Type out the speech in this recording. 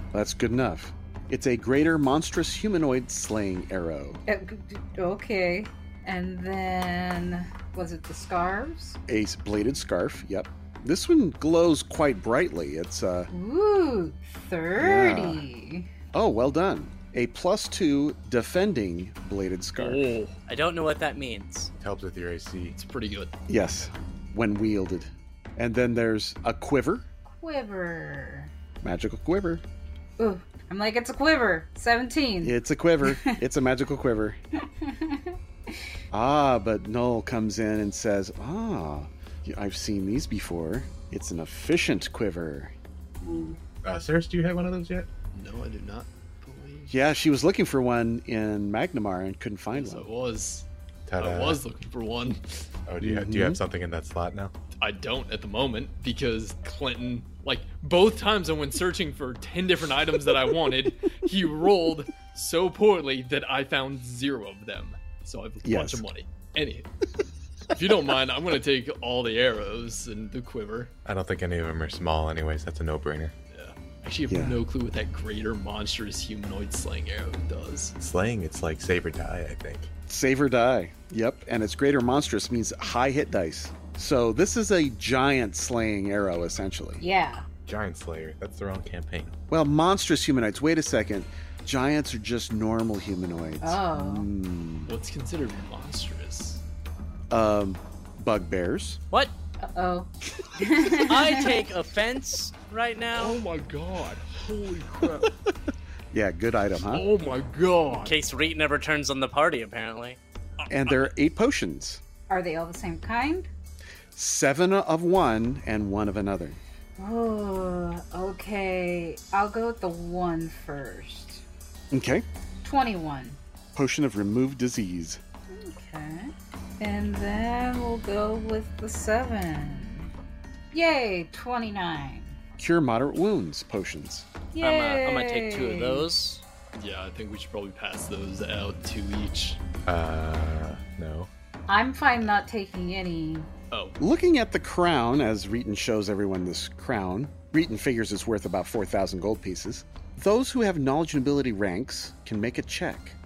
that's good enough. It's a greater monstrous humanoid slaying arrow. Uh, g- d- Okay. And then, was it the scarves? A bladed scarf, yep. This one glows quite brightly. It's uh, Ooh, 30. oh, well done. A plus two defending bladed scarf. Oh, I don't know what that means. It helps with your AC. it's pretty good. Yes, when wielded. And then there's a quiver, Quiver. magical quiver. Ooh, I'm like, it's a quiver. 17. It's a quiver. it's a magical quiver. ah, but Noel comes in and says, "Ah, y- I've seen these before. It's an efficient quiver." Uh, Ceres, do you have one of those yet? No, I do not believe Yeah, she was looking for one in Magnamar and couldn't find yes, I one. was. I Ta-da. was looking for one. Oh, do you, have, do you have Mhm. something in that slot now? I don't at the moment because Clinton, like both times I went searching for 10 different items that I wanted, he rolled so poorly that I found zero of them. So I have a Yes. bunch of money. Anyway, if you don't mind, I'm going to take all the arrows and the quiver. I don't think any of them are small, anyways. That's a no-brainer. Actually, I have Yeah. no clue what that greater monstrous humanoid slang arrow does. Slaying, it's like save or die. I think. Save or die. Yep, and it's greater monstrous means high hit dice. So this is a giant slaying arrow, essentially. Yeah. Giant Slayer. That's the wrong campaign. Well, monstrous humanoids. Wait a second. Giants are just normal humanoids. Oh. Mm. What's considered monstrous? Um, bugbears. What? Uh oh. I take offense right now. Oh my god. Holy crap. Yeah, good item, huh? Oh my In god. case Reet never turns on the party, apparently. And there are eight potions Are they all the same kind? seven of one and one of another. Oh, okay. I'll go with the one first. Okay. 21. Potion of remove disease. Okay. And then we'll go with the seven. Yay, 29. Cure moderate wounds potions. Yay. I'm, uh, I'm gonna take two of those. Yeah, I think we should probably pass those out to each. Uh, no. I'm fine not taking any. Oh, Looking at the crown, as Reeton shows everyone this crown, Reeton figures it's worth about 4,000 gold pieces. Those who have knowledge and ability ranks can make a check.